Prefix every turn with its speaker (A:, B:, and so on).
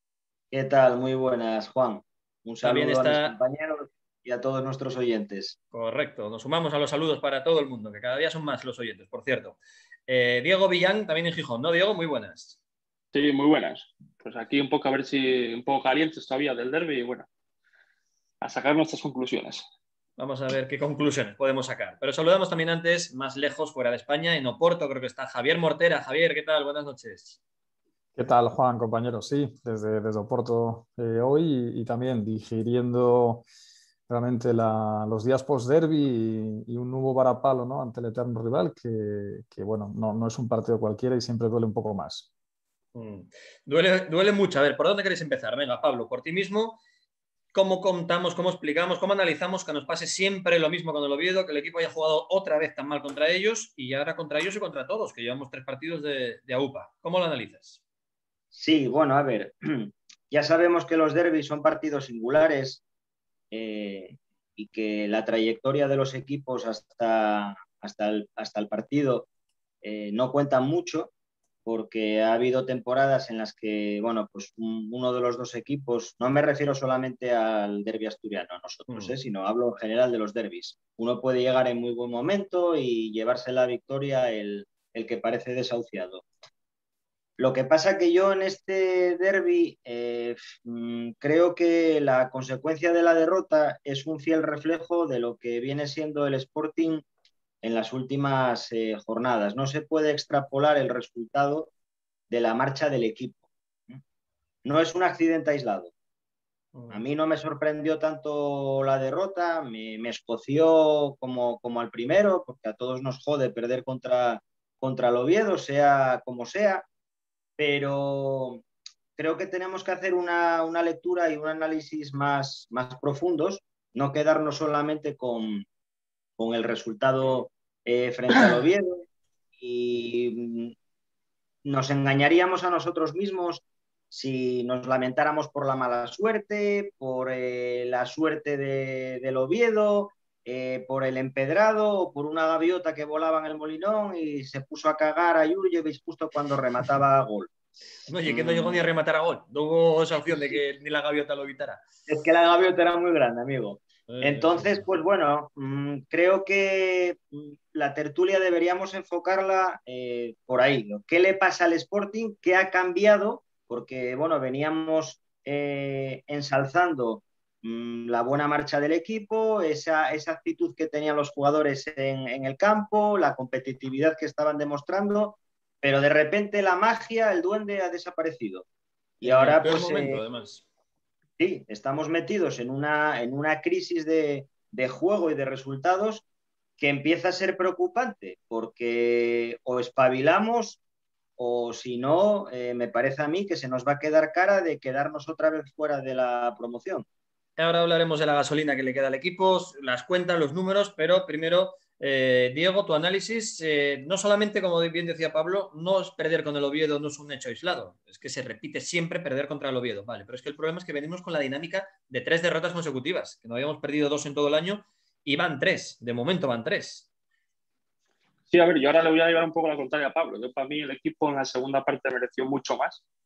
A: ¿Qué tal? Muy buenas, Juan. Un saludo a mis compañeros y a todos nuestros oyentes.
B: Correcto, nos sumamos a los saludos para todo el mundo, que cada día son más los oyentes, por cierto. Eh, Diego Villán, también en Gijón, ¿no, Diego? Muy buenas.
C: Sí, muy buenas. Pues aquí un poco a ver si un poco calientes todavía del derby y bueno, a sacar nuestras conclusiones.
B: Vamos a ver qué conclusiones podemos sacar. Pero saludamos también antes, más lejos, fuera de España, en Oporto, creo que está Javier Mortera. Javier, ¿qué tal? Buenas noches.
D: ¿Qué tal, Juan, compañero? Sí, desde, desde Oporto eh, hoy y, también digiriendo realmente los días post-derby y, un nuevo varapalo ¿no? ante el eterno rival que, que bueno, no, no, es un partido cualquiera y siempre duele un poco más.
B: Mm. Duele, duele mucho. A ver, ¿por dónde queréis empezar? Venga, Pablo, por ti mismo. ¿Cómo contamos, cómo explicamos, cómo analizamos que nos pase siempre lo mismo con el Oviedo, que el equipo haya jugado otra vez tan mal contra ellos y ahora contra ellos y contra todos, que llevamos tres partidos de, de AUPA? ¿Cómo lo analizas?
A: Sí, bueno, a ver, ya sabemos que los derbis son partidos singulares eh, y que la trayectoria de los equipos hasta, hasta, el, hasta el partido eh, no cuenta mucho porque ha habido temporadas en las que, bueno, pues uno de los dos equipos, no me refiero solamente al derby asturiano, a nosotros, mm. ¿eh? sino hablo en general de los derbis. Uno puede llegar en muy buen momento y llevarse la victoria el, que parece desahuciado. Lo que pasa que yo en este derby eh, mm, creo que la consecuencia de la derrota es un fiel reflejo de lo que viene siendo el Sporting en las últimas eh, jornadas. No se puede extrapolar el resultado de la marcha del equipo. No es un accidente aislado. A mí no me sorprendió tanto la derrota, me, escoció como, como al primero, porque a todos nos jode perder contra, contra el Oviedo, sea como sea, pero creo que tenemos que hacer una, una lectura y un análisis más, más profundos, no quedarnos solamente con, con el resultado eh, frente al Oviedo y mm, nos engañaríamos a nosotros mismos si nos lamentáramos por la mala suerte, por eh, la suerte del Oviedo, eh, por el empedrado o por una gaviota que volaba en el molinón y se puso a cagar a Jurjevic justo cuando remataba a gol.
B: Oye, que no llegó ni a rematar a gol. No hubo esa opción de que ni la gaviota lo evitara.
A: Es que la gaviota era muy grande, amigo. Entonces, pues bueno, mm, creo que mm, la tertulia deberíamos enfocarla eh, por ahí. ¿Qué le pasa al Sporting? ¿Qué ha cambiado? Porque, bueno, veníamos eh, ensalzando mm, la buena marcha del equipo, esa, actitud que tenían los jugadores en, el campo, la competitividad que estaban demostrando, pero de repente la magia, el duende ha desaparecido. Y ahora, pues.
B: Momento, eh, además
A: sí, estamos metidos en una, en una crisis de, juego y de resultados que empieza a ser preocupante, porque o espabilamos o si no, eh, me parece a mí que se nos va a quedar cara de quedarnos otra vez fuera de la promoción.
B: Ahora hablaremos de la gasolina que le queda al equipo, las cuentas, los números, pero primero eh, Diego, tu análisis, eh, no solamente, como bien decía Pablo, no es perder con el Oviedo, no es un hecho aislado, es que se repite siempre perder contra el Oviedo, vale, pero es que el problema es que venimos con la dinámica de tres derrotas consecutivas, que no habíamos perdido dos en todo el año y van tres, de momento van tres.
C: Sí, a ver, yo ahora le voy a llevar un poco la contraria a Pablo. Yo, para mí el equipo en la segunda parte mereció mucho más.